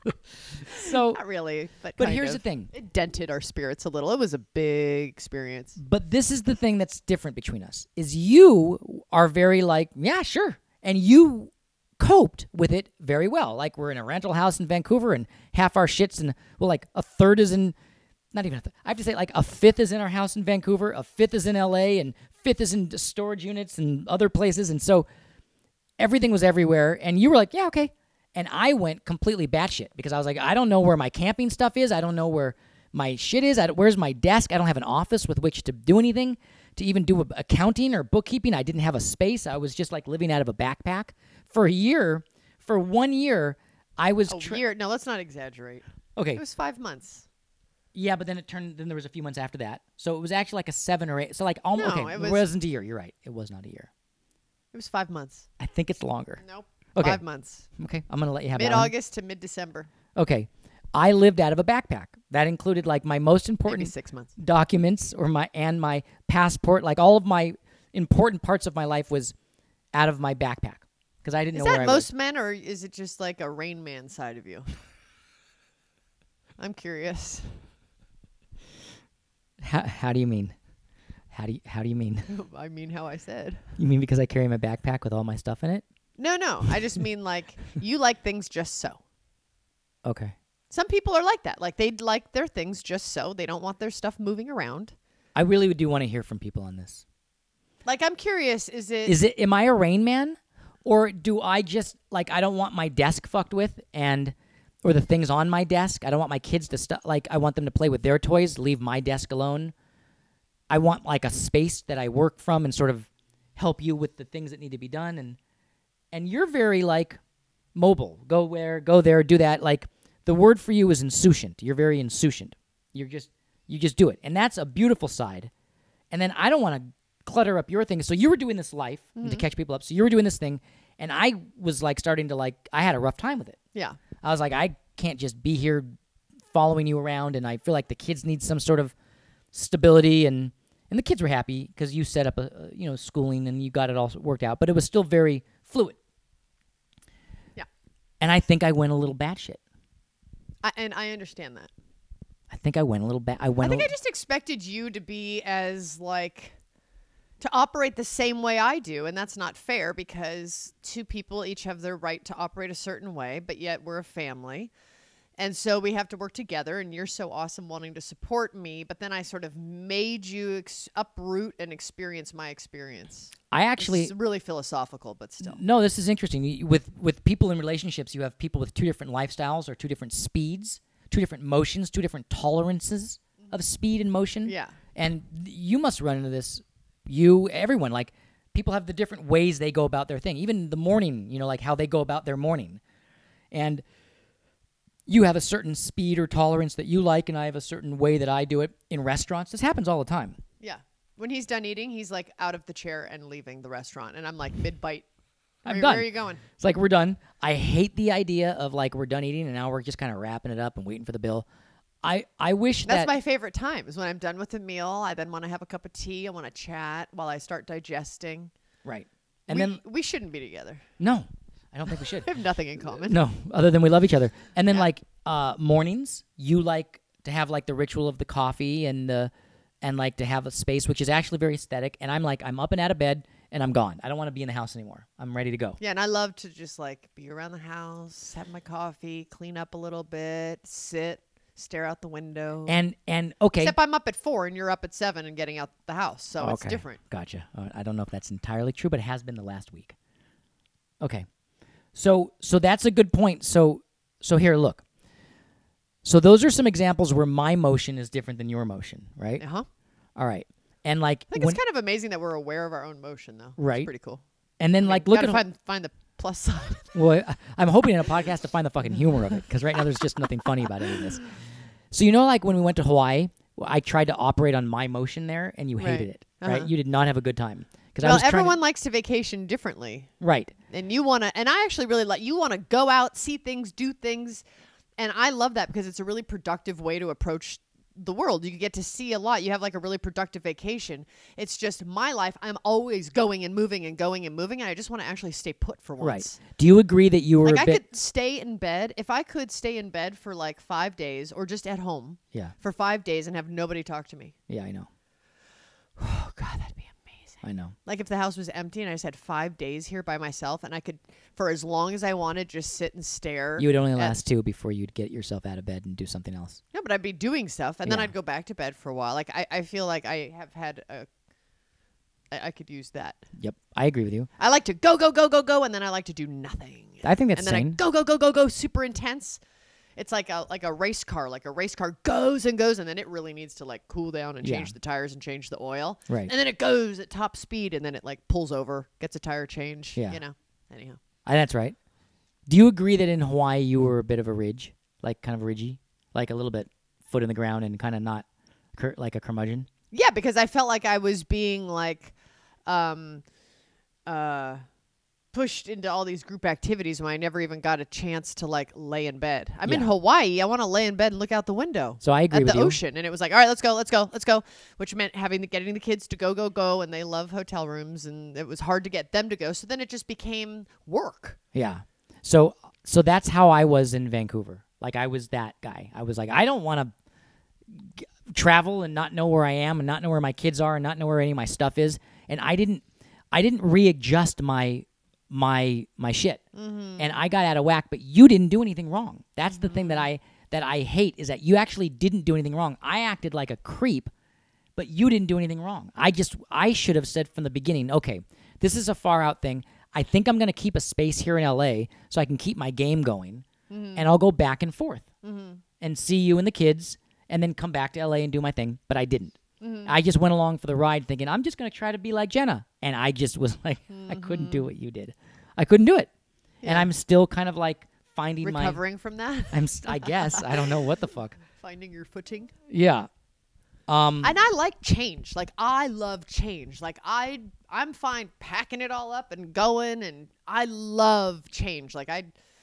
so. Not really, but But kind here's of. the thing. it dented our spirits a little. It was a big experience. But this is the thing that's different between us is you are very like yeah sure, and you coped with it very well. Like we're in a rental house in Vancouver, and half our shits and well like a third is in. Not even a th- I have to say like a fifth is in our house in Vancouver, a fifth is in LA, and fifth is in storage units and other places, and so everything was everywhere and you were like yeah okay and i went completely batshit because i was like i don't know where my camping stuff is i don't know where my shit is I, don't- where's my desk i don't have an office with which to do anything to even do accounting or bookkeeping i didn't have a space i was just like living out of a backpack for a year for one year i was A tra- year. No, let's not exaggerate. okay It was five months. yeah but then it turned then there was a few months after that so it was actually like a seven or eight so like almost No, okay it it, was- was, not a year you're right it was not a year It was five months. i think it's longer Nope. Okay. Five months. okay i'm gonna let you have Mid that one. August to mid December. Okay. I lived out of a backpack. That included like my most Maybe important six months. documents or my and my passport, like all of my important parts of my life was out of my backpack because I didn't Is know where that I most was. men or is it just like a rain man side of you? I'm curious. How, how do you mean? How do you, how do you mean? I mean how I said. You mean because I carry my backpack with all my stuff in it? No, no. I just mean like you like things just so. Okay. Some people are like that. Like they'd like their things just so. They don't want their stuff moving around. I really would do want to hear from people on this. Like I'm curious, is it Is it am I a rain man or do I just like I don't want my desk fucked with and or the things on my desk. I don't want my kids to stu like I want them to play with their toys, leave my desk alone. I want like a space that I work from and sort of help you with the things that need to be done and and you're very like mobile. Go where, go there, do that. Like the word for you is insouciant. You're very insouciant. You're just You just do it. And that's a beautiful side. And then I don't want to clutter up your thing. So you were doing this life to catch people up. So you were doing this thing. And I was like starting to like, I had a rough time with it. Yeah. I was like, I can't just be here following you around, and I feel like the kids need some sort of stability. And and the kids were happy because you set up a a, you know schooling and you got it all worked out, but it was still very fluid. Yeah. And I think I went a little batshit. I, and I understand that. I think I went a little bat. I I went. a think I li- just expected you to be as like to operate the same way I do, and that's not fair because two people each have their right to operate a certain way, but yet we're a family. And so we have to work together, and you're so awesome wanting to support me, but then I sort of made you ex- uproot and experience my experience. I This actually Mm. is really philosophical, but still. No, this is interesting. You- With with people in relationships, you have people with two different lifestyles or two different speeds, two different motions, two different tolerances of speed and motion. Yeah. And you must run into this you everyone like people have the different ways they go about their thing. Even the morning, you know, like how they go about their morning. And you have a certain speed or tolerance that you like and I have a certain way that I do it in restaurants. This happens all the time. Yeah. When he's done eating, he's like out of the chair and leaving the restaurant, and I'm like mid bite. I'm where, done. where are you going? It's like we're done. I hate the idea of like we're done eating and now we're just kind of wrapping it up and waiting for the bill. I I wish That's that my favorite time is when I'm done with a meal. I then want to have a cup of tea. I want to chat while I start digesting. right. And we, then we shouldn't be together. no, I don't think we should. We have nothing in common. no, other than we love each other. And then like uh, mornings, you like to have like the ritual of the coffee and the and like to have a space which is actually very aesthetic. And I'm like I'm up and out of bed and I'm gone. I don't want to be in the house anymore. I'm ready to go. Yeah, and I love to just like be around the house, have my coffee, clean up a little bit, sit, stare out the window. And and okay, Except I'm up at four and you're up at seven and getting out the house, so Oh, it's Okay. different. Gotcha. All right. I don't know if that's entirely true, but it has been the last week. Okay. So so that's a good point. So so here, look. So those are some examples where my motion is different than your motion, right? Uh huh. All right. And like I think when, it's kind of amazing that we're aware of our own motion, though. It's Right. pretty cool. and then like look Gotta at find find the plus side. well, I- I'm hoping in a podcast to find the fucking humor of it because right now there's just nothing funny about any of this. So you know, like when we went to Hawaii, well, I tried to operate on my motion there, and you hated Right. it, Uh-huh. right? You did not have a good time because I well, was trying to- everyone likes to vacation differently. right. and you want to and i actually really like you want to go out see things do things and i love that because it's a really productive way to approach the world you get to see a lot you have like a really productive vacation it's just my life i'm always going and moving and going and moving and i just want to actually stay put for once Right. Do you agree that you were like a i bit? could stay in bed if i could stay in bed for like five days or just at home yeah. for five days and have nobody talk to me Yeah, I know. oh god that'd be amazing I know. Like if the house was empty and I just had five days here by myself and I could, for as long as I wanted, just sit and stare. You would only at- last two before you'd get yourself out of bed and do something else. No, but I'd be doing stuff and then Yeah. I'd go back to bed for a while. Like I, I feel like I have had a, I, I could use that. Yep, I agree with you. I like to go, go, go, go, go, and then I like to do nothing. I think that's and then I sane. go, go, go, go, go, super intense. It's like a like a race car. Like a race car goes and goes, and then it really needs to like cool down and Yeah. change the tires and change the oil. Right. And then it goes at top speed, and then it like pulls over, gets a tire change. Yeah. You know. Anyhow. Ah, that's right. Do you agree that in Hawaii you were a bit of a ridge, like kind of ridgy, like a little bit foot in the ground and kind of not cur- like a curmudgeon? Yeah, because I felt like I was being like um uh pushed into all these group activities when I never even got a chance to like lay in bed. I'm in Yeah. Hawaii. I want to lay in bed and look out the window. So I agree at with the you. ocean and it was like, "All right, let's go. Let's go. Let's go." Which meant having the, getting the kids to go go go and they love hotel rooms and it was hard to get them to go. So then it just became work. Yeah. So so that's how I was in Vancouver. Like I was that guy. I was like I don't want to travel and not know where I am and not know where my kids are and not know where any of my stuff is and I didn't I didn't readjust my my my shit. And I got out of whack, but you didn't do anything wrong. That's the thing that I that I hate is that you actually didn't do anything wrong. I acted like a creep, but you didn't do anything wrong. I just I should have said from the beginning, okay, this is a far out thing. I think I'm going to keep a space here in LA so I can keep my game going and I'll go back and forth and see you and the kids and then come back to LA and do my thing. But I didn't. I just went along for the ride thinking, I'm just going to try to be like Jenna. And I just was like, I couldn't do what you did. I couldn't do it. And I'm still kind of like finding my. Recovering from that, I'm, s- I guess. I don't know what the fuck. finding your footing. Yeah. Um, and I like change. Like I love change. Like I I'm fine packing it all up and going and I love change. Like I